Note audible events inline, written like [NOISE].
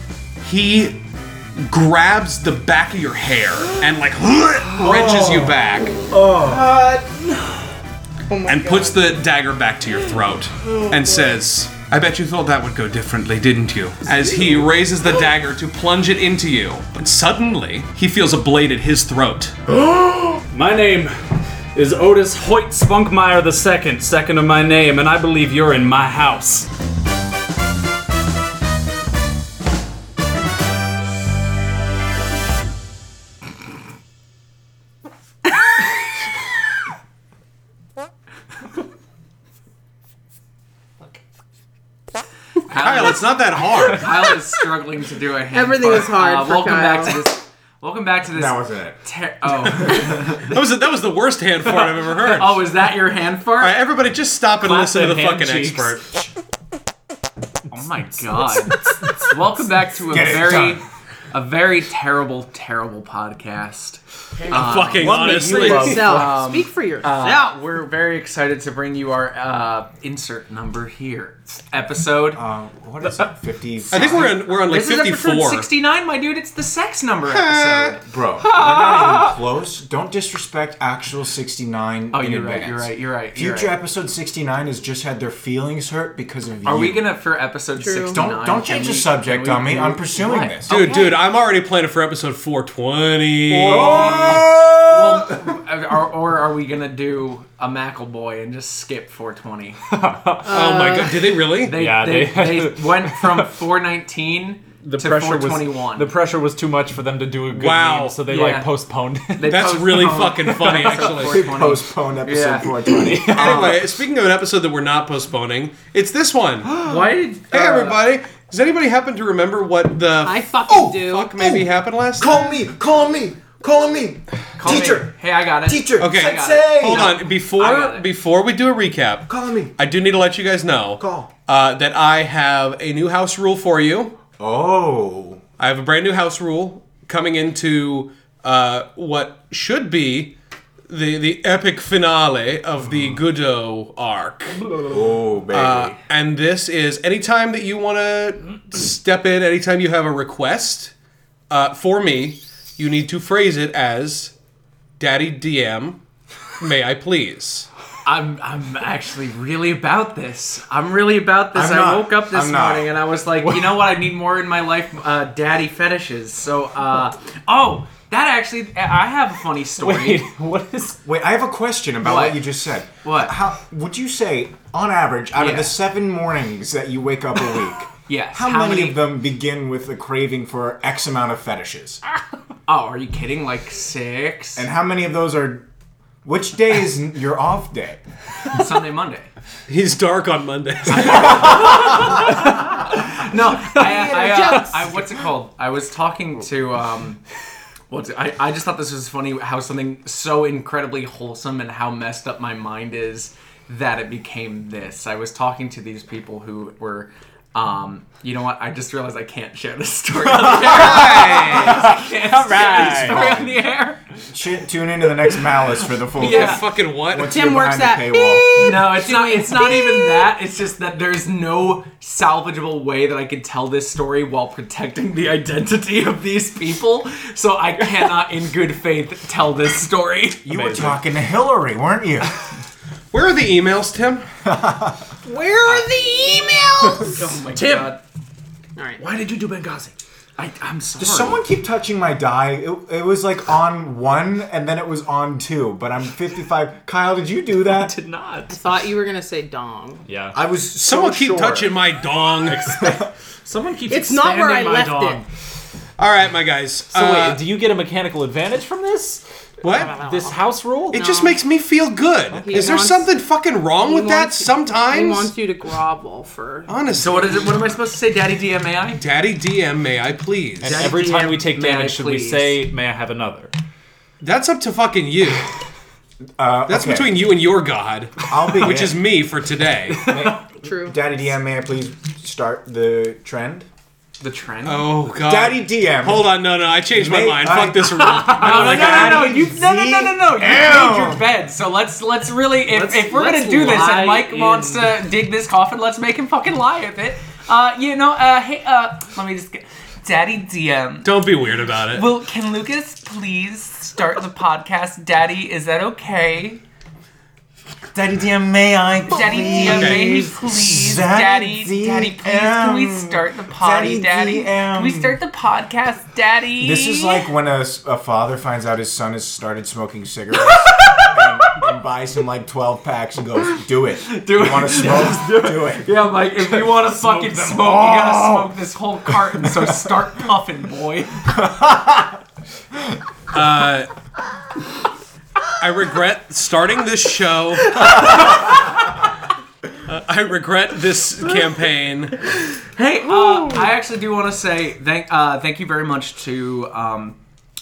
he grabs the back of your hair and like [GASPS] wrenches you back and puts the dagger back to your throat and says, I bet you thought that would go differently, didn't you? As he raises the dagger to plunge it into you. But suddenly, he feels a blade at his throat. My name is Otis Hoyt Spunkmeyer II, second of my name, and I believe you're in my house. Kyle, it's not that hard. Kyle is struggling to do a hand. Everything is hard Uh, for welcome back Kyle. to this. Welcome back to this. That wasn't it. ter- oh, [LAUGHS] That was, that was the worst hand fart I've ever [LAUGHS] heard. oh, is that your hand fart? All right, everybody, just stop and Clap listen to their the hand fucking cheeks. expert. Oh my god! welcome back to a Get it very, done. a very terrible, terrible podcast. Uh-huh. fucking honestly. Yourself. Speak for yourself. yeah, we're very excited to bring you our uh, insert number here episode. Um, what [LAUGHS] is it? 50. I think we're on, we're on like this is 54. episode sixty-nine, my dude. It's the sex number [LAUGHS] episode. [LAUGHS] [LAUGHS] Bro, we're not even close. Don't disrespect actual 69. Oh, in you're right, advance. you're right. You're right. You're Future right. episode 69 has just had their feelings hurt because of you. Are we gonna for episode True. sixty-nine? Don't, don't change the subject on me. I'm pursuing What? Oh, this. Dude, Okay. dude, I'm already planning for episode 420. Oh! [LAUGHS] Well, uh, or, or are we gonna do a Mackle and just skip 420? oh my god, did they really? They, Yeah, they, [LAUGHS] they- they went from 419 The to pressure was 421. the pressure was too much for them to do a good Wow. wow. so they Yeah. like postponed it. They That's postponed [LAUGHS] really fucking funny, actually. 420. Postpone episode Yeah. [LAUGHS] 420. [LAUGHS] anyway, speaking of an episode that we're not postponing, it's this one. hey, Why did uh, everybody. Does anybody happen to remember what the I fucking oh, do. fuck maybe happened last call me! Call me! Call me! call me- Teacher! Hey, I got it. Teacher! Okay, Sensei! hold on. I got Before it. before we do a recap, Call me! I do need to let you guys know Call. uh, that I have a new house rule for you. Oh. I have a brand new house rule coming into uh, what should be the the epic finale of the Goodo arc. Oh, baby. Uh, and this is anytime that you want to step in, anytime you have a request uh, for me, you need to phrase it as Daddy DM, may I please? I'm, I'm actually really about this. I'm really about this. I'm I not. woke up this I'm not. morning and I was like, you know what? I need more in my life, uh, daddy fetishes. So, uh, oh, that actually, I have a funny story. Wait, what is Wait, I have a question about What? what, you just said. What? How would you say, on average, out Yeah. of the seven mornings that you wake up a week, [LAUGHS] Yes. how, many, of them begin with a craving for X amount of fetishes? Oh, are you kidding? Like six? And how many of those are? Which day is n- [LAUGHS] your off day? Sunday, Monday. He's dark on Mondays. No, [LAUGHS] I, I, uh, jokes. I- what's it called? I was talking to, um, what's it, I, I just thought this was funny how something so incredibly wholesome and how messed up my mind is that it became this. I was talking to these people who were, um, you know what? I just realized I can't share this story on the air. [LAUGHS] I can't share this story on the air. Ch- tune into the next malice for the full. Yeah. [LAUGHS] Fucking what? Tim works behind at- the paywall. No, it's not. It's not even that. It's just that there's no salvageable way that I could tell this story while protecting the identity of these people. So I cannot, in good faith, tell this story. You were talking to Hillary, weren't you? Where are the emails, Tim? Where are the emails? Oh my Tim. god! All right. Why did you do Benghazi? I, I'm sorry. Does someone keep touching my die? It, it was like on one, and then it was on two. But I'm 55. Kyle, did you do that? did not? Thought you were gonna say dong. Yeah. I was. so Someone keep sure. touching my dong. Someone [LAUGHS] keeps It's not where I expanding my left dog. it. All right, my guys. So uh, wait, do you get a mechanical advantage from this? What? This house rule? It just makes me feel good. He Is there wants- something fucking wrong with He that wants- sometimes? He wants you to grovel for. Honestly. So what is it? What am I supposed to say, Daddy DMAI? Daddy DM, may I please? And every time we take May I damage, should we please? say, may I have another? That's up to fucking you. Uh, That's okay. Oh, between you and your god, I'll be which is me for today. True. Daddy DM. May I please start the trend? The trend. Oh god. Daddy DM. Hold on, no, no, I changed my May mind. I- Fuck this rule. I don't No, like no, it. no, no, you, no, no, no, no, no! You Ew. made your bed, so let's let's really if, Let's- if we're let's gonna do this lie and Mike in- wants to dig this coffin, let's make him fucking lie with it. Uh, you know, uh, hey, uh, let me just get Daddy DM. Don't be weird about it. Well, can Lucas please start the podcast? Daddy, is that okay? Daddy DM. May I? Daddy DM, may he Please. please, Daddy Daddy, Daddy, please, can we start the potty, Daddy? Daddy Can we DM. start the podcast, Daddy? This is like when a, s- a father finds out his son has started smoking [LAUGHS] cigarettes and, and buys him like 12 packs and goes, Do it. Do it. You want to smoke? do it. Yeah, Mike, if you want to fucking them smoke, you gotta smoke this whole carton, so start puffing, boy. I regret starting this [LAUGHS] show. Uh, I regret this campaign. Hey, uh, I actually do want to say thank uh, thank you very much to um,